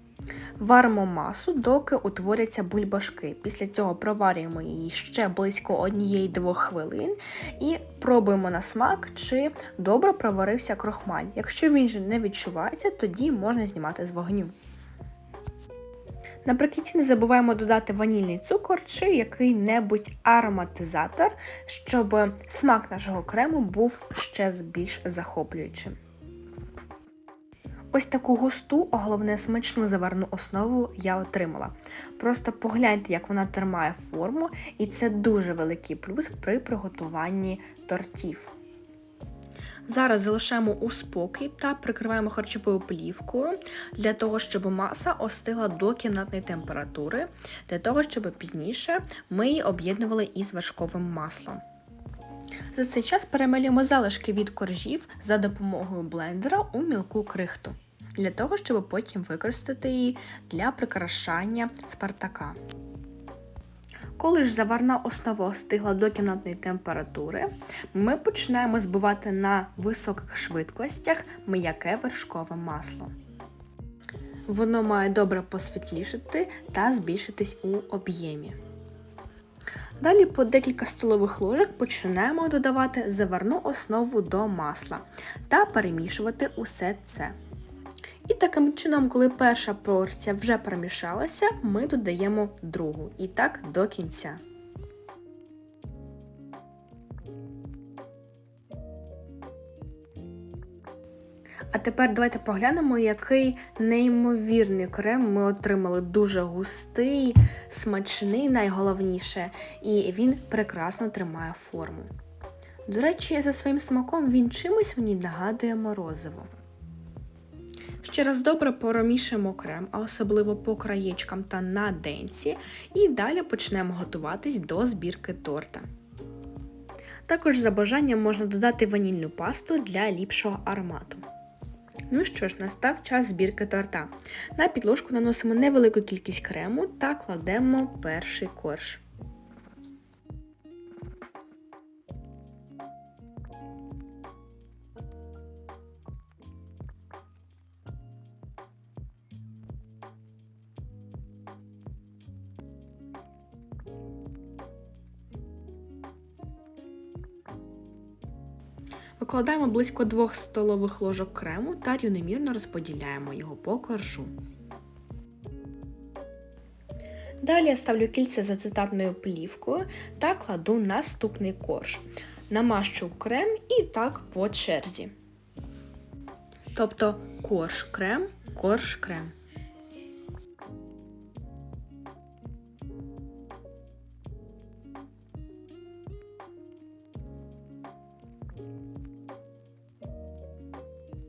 Варимо масу, доки утворяться бульбашки. Після цього проварюємо її ще близько 1-2 хвилин і пробуємо на смак, чи добре проварився крохмаль. Якщо він же не відчувається, тоді можна знімати з вогню. Наприкінці не забуваємо додати ванільний цукор чи який-небудь ароматизатор, щоб смак нашого крему був ще більш захоплюючим. Ось таку густу, а головне смачну заварну основу я отримала. Просто погляньте, як вона тримає форму, і це дуже великий плюс при приготуванні тортів. Зараз залишаємо у спокій та прикриваємо харчовою плівкою для того, щоб маса остигла до кімнатної температури, для того, щоб пізніше ми її об'єднували із вершковим маслом. За цей час перемелюємо залишки від коржів за допомогою блендера у мілку крихту, для того, щоб потім використати її для прикрашання спартака. Коли ж заварна основа остигла до кімнатної температури, ми починаємо збивати на високих швидкостях м'яке вершкове масло. Воно має добре посвітлішати та збільшитись у об'ємі. Далі по декілька столових ложок починаємо додавати заварну основу до масла та перемішувати усе це. І таким чином, коли перша порція вже перемішалася, ми додаємо другу. І так до кінця. А тепер давайте поглянемо, який неймовірний крем ми отримали. Дуже густий, смачний, найголовніше, і він прекрасно тримає форму. До речі, за своїм смаком він чимось мені нагадує морозиво. Ще раз добре поромішуємо крем, а особливо по краєчкам та на денці, і далі почнемо готуватись до збірки торта. Також за бажанням можна додати ванільну пасту для ліпшого аромату. Ну що ж, настав час збірки торта. На підложку наносимо невелику кількість крему та кладемо перший корж. Викладаємо близько 2 столових ложок крему та рівномірно розподіляємо його по коржу. Далі я ставлю кільце з ацетатною плівкою та кладу наступний корж. Намащу крем і так по черзі. Тобто корж крем, корж крем.